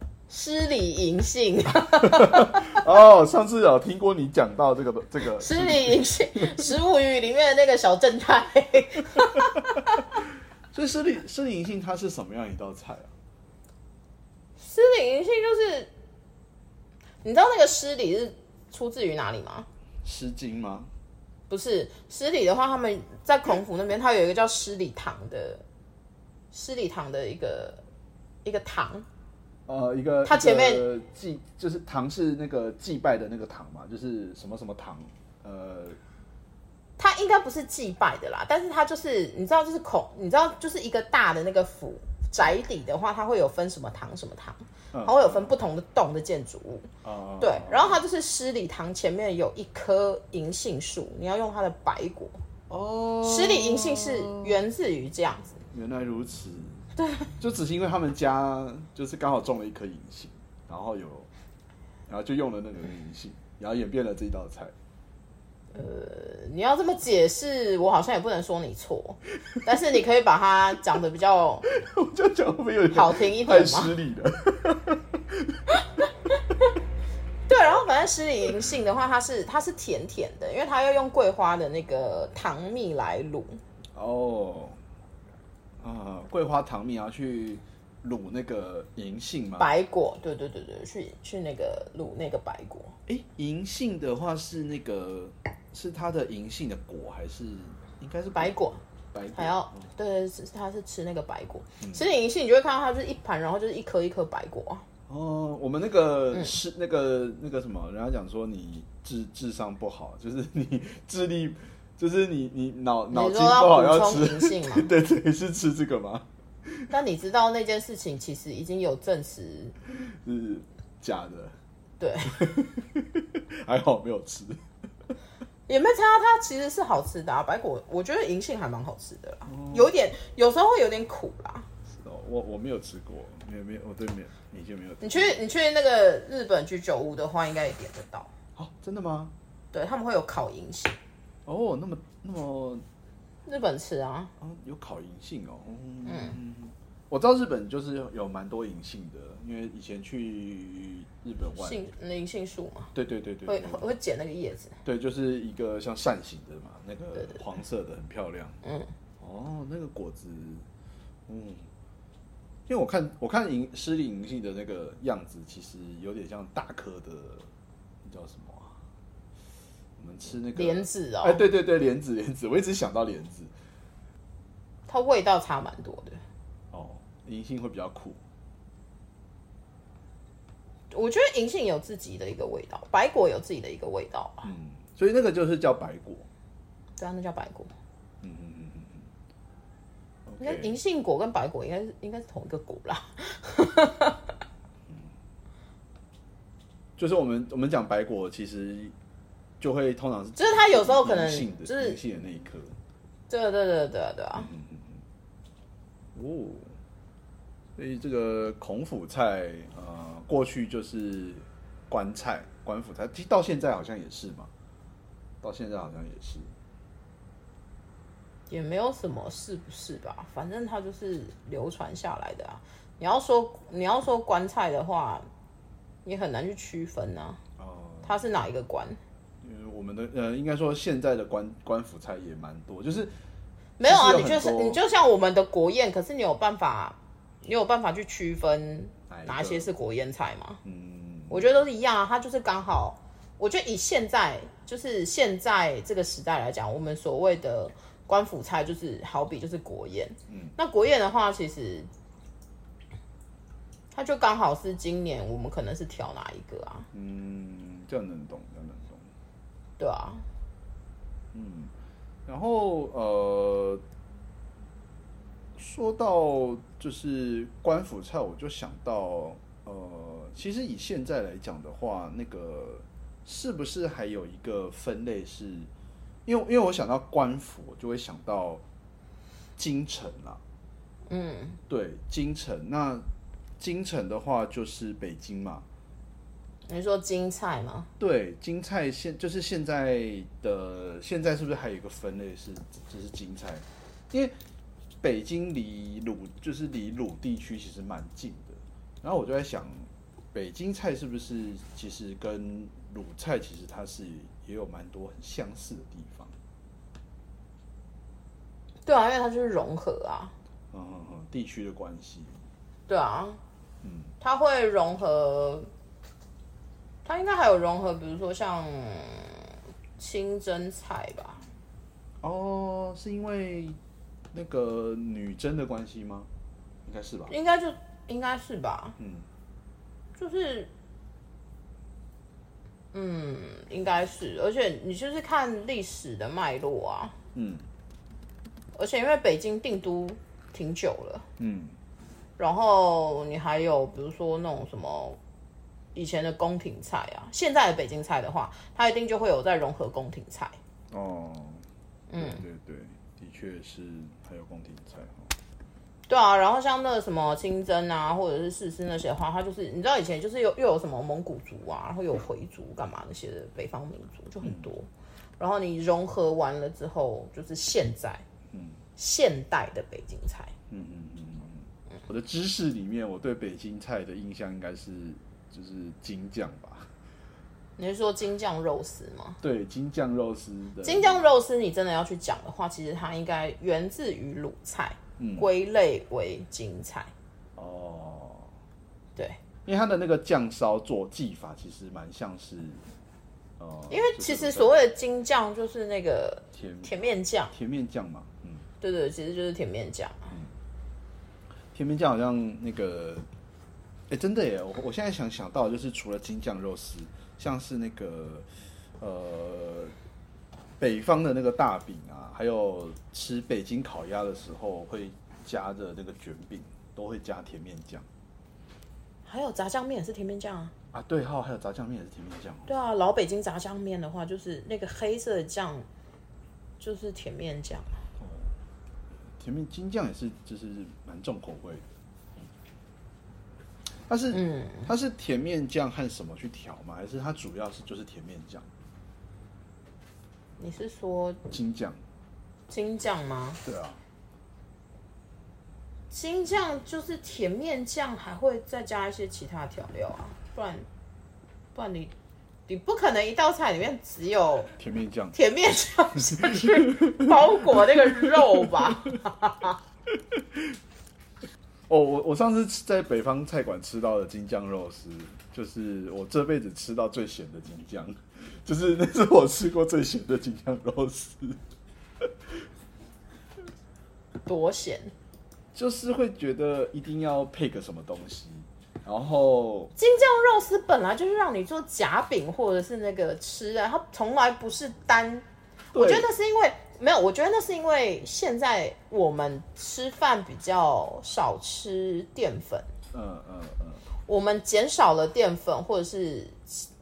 失礼银杏。 哦，上次有听过你讲到这个这个失礼银杏，《食物语》里面的那个小正太， 所以失礼失礼银杏它是什么样一道菜啊？失礼银杏就是，你知道那个失礼是出自于哪里吗？诗经吗？不是失礼的话，他们在孔府那边，它有一个叫失礼堂的，失礼堂的一个一个堂，呃，一个它前面一个祭就是堂是那个祭拜的那个堂嘛，就是什么什么堂，呃，它应该不是祭拜的啦，但是它就是你知道，就是孔，你知道就是一个大的那个府宅邸的话，它会有分什么堂什么堂，嗯它会有分不同的栋的建筑物。啊，对，然后它就是十里堂前面有一棵银杏树，你要用它的白果。哦，十里银杏是源自于这样子，原来如此，就只是因为他们家就是刚好种了一颗银杏，然后有，然后就用了那个银杏，然后演变了这一道菜。你要这么解释，我好像也不能说你错，但是你可以把它讲的比较我就讲会不会有点好听一太点嘛。失礼了？ 对，然后反正十里银杏的话，它是它是甜甜的，因为它要用桂花的那个糖蜜来卤。哦，啊，桂花糖蜜要去卤那个银杏嘛？白果，对对对对，去去那个卤那个白果，诶，银杏的话是那个是它的银杏的果还是应该是白果白果哦还要对，是它是吃那个白果。嗯吃你银杏，你就会看到它就是一盘，然后就是一颗一颗白果啊。哦，我们那嗯个是、那个那个什么，人家讲说你智智商不好，就是 你智力，就是你你脑嗯你脑说筋不好要补要充银吃，杏嘛？ 对对是吃这个吗？但你知道那件事情其实已经有证实，是假的，对， 还好没有吃。也没差，它其实是好吃的、啊。白果我觉得银杏还蛮好吃的啦，嗯有点有时候会有点苦啦。是哦，我我没有吃过，没有没有，我对没有，你就没有吃你去你去那个日本居酒屋的话，应该也点得到。哦，真的吗？对，他们会有烤银杏，哦，那么那么日本吃啊，啊，有烤银杏哦。嗯，我知道日本就是有蛮多银杏的，因为以前去日本玩，杏那银杏树嘛，对对对对，会对会会剪那个叶子。对，就是一个像扇形的嘛，那个黄色的很漂亮。嗯，哦，那个果子，嗯，因为我看我看银狮里银杏的那个样子，其实有点像大颗的，那叫什么啊？我们吃那个莲子哦哎，对对对，莲子莲子，我一直想到莲子。它味道差蛮多的。哦，银杏会比较苦。我觉得银杏有自己的一个味道，白果有自己的一个味道吧。嗯，所以那个就是叫白果。对啊，那叫白果。嗯嗯嗯嗯嗯。应该 OK 银杏果跟白果应该是应该是同一个果啦。就是我们我们讲白果，其实就会通常是就是它有时候可能银杏的就是银杏的那一颗。对对对对对对啊！嗯哦，所以这个孔府菜，呃，过去就是官菜、官府菜，其实到现在好像也是嘛，到现在好像也是。也没有什么是不是吧，反正它就是流传下来的啊。你要说你要说官菜的话，也很难去区分啊，哦、它是哪一个官？因为我们的呃，应该说现在的官官府菜也蛮多，就是没有啊，其你实有就很是多你就像我们的国宴，可是你有办法，你有办法去区分哪一个哪些是国宴菜吗？嗯，我觉得都是一样啊，它就是刚好，我觉得以现在就是现在这个时代来讲，我们所谓的官府菜就是好比就是国宴，嗯，那国宴的话，其实它就刚好是今年我们可能是挑哪一个啊，嗯，这样能懂，这样能懂。对啊，然后呃，说到就是官府菜，我就想到呃，其实以现在来讲的话，那个是不是还有一个分类是？因为因为我想到官府，我就会想到京城啦。嗯，对，京城。那京城的话就是北京嘛。你说京菜吗？对，京菜现就是现在的现在是不是还有一个分类是就是京菜？因为北京离鲁就是离鲁地区其实蛮近的，然后我就在想，北京菜是不是其实跟鲁菜其实它是也有蛮多很相似的地方。对啊，因为它就是融合啊，嗯嗯嗯，地区的关系。对啊，嗯，它会融合，它应该还有融合，比如说像清真菜吧，哦，是因为那个女真的关系吗？应该是吧。应该就应该是吧，嗯，就是，嗯，应该是，而且你就是看历史的脉络啊，嗯而且因为北京定都挺久了，嗯然后你还有比如说那种什么。以前的宫廷菜啊，现在的北京菜的话，它一定就会有在融合宫廷菜。哦，嗯，对对，的确是还有宫廷菜哈。对啊，然后像那个什么清真啊，或者是士师那些的话，它就是你知道以前就是有又有什么蒙古族啊，然后有回族干嘛那些的北方民族就很多，嗯然后你融合完了之后，就是现在，现代的北京菜，嗯嗯嗯嗯嗯。我的知识里面，我对北京菜的印象应该是就是京酱吧？ 你是说京酱肉丝吗？对，京酱肉丝的京酱肉丝，你真的要去讲的话，其实它应该源自于鲁菜，嗯归类为京菜，哦，对。因为它的那个酱烧做技法其实蛮像是，呃，因为就是其实所谓的京酱就是那个甜甜面酱，甜面酱嘛，嗯，对对，其实就是甜面酱。甜面酱好像那个，哎、真的耶！我我现在想想到的就是除了京酱肉丝，像是那个呃北方的那个大饼啊，还有吃北京烤鸭的时候会加的那个卷饼，都会加甜面酱还有炸酱面也是甜面酱啊，啊。对，还有还有炸酱面也是甜面酱哦。对啊，老北京炸酱面的话，就是那个黑色的酱，就是甜面酱。前面京酱也是就是蛮重口味的，它是、嗯，它是甜面酱和什么去调吗？还是它主要是就是甜面酱你是说京酱？京酱吗？对啊，京酱就是甜面酱，还会再加一些其他调料啊，不然不然你你不可能一道菜里面只有甜面酱。甜面酱下去包裹那个肉吧？哦，我我上次吃在北方菜馆吃到的京酱肉丝，就是我这辈子吃到最咸的京酱，就是 那是我吃过最咸的京酱肉丝，多咸！就是会觉得一定要配个什么东西，然后京酱肉丝本来就是让你做夹饼或者是那个吃啊，它从来不是单。我觉得那是因为没有，我觉得那是因为现在我们吃饭比较少吃淀粉，嗯嗯嗯，我们减少了淀粉或者是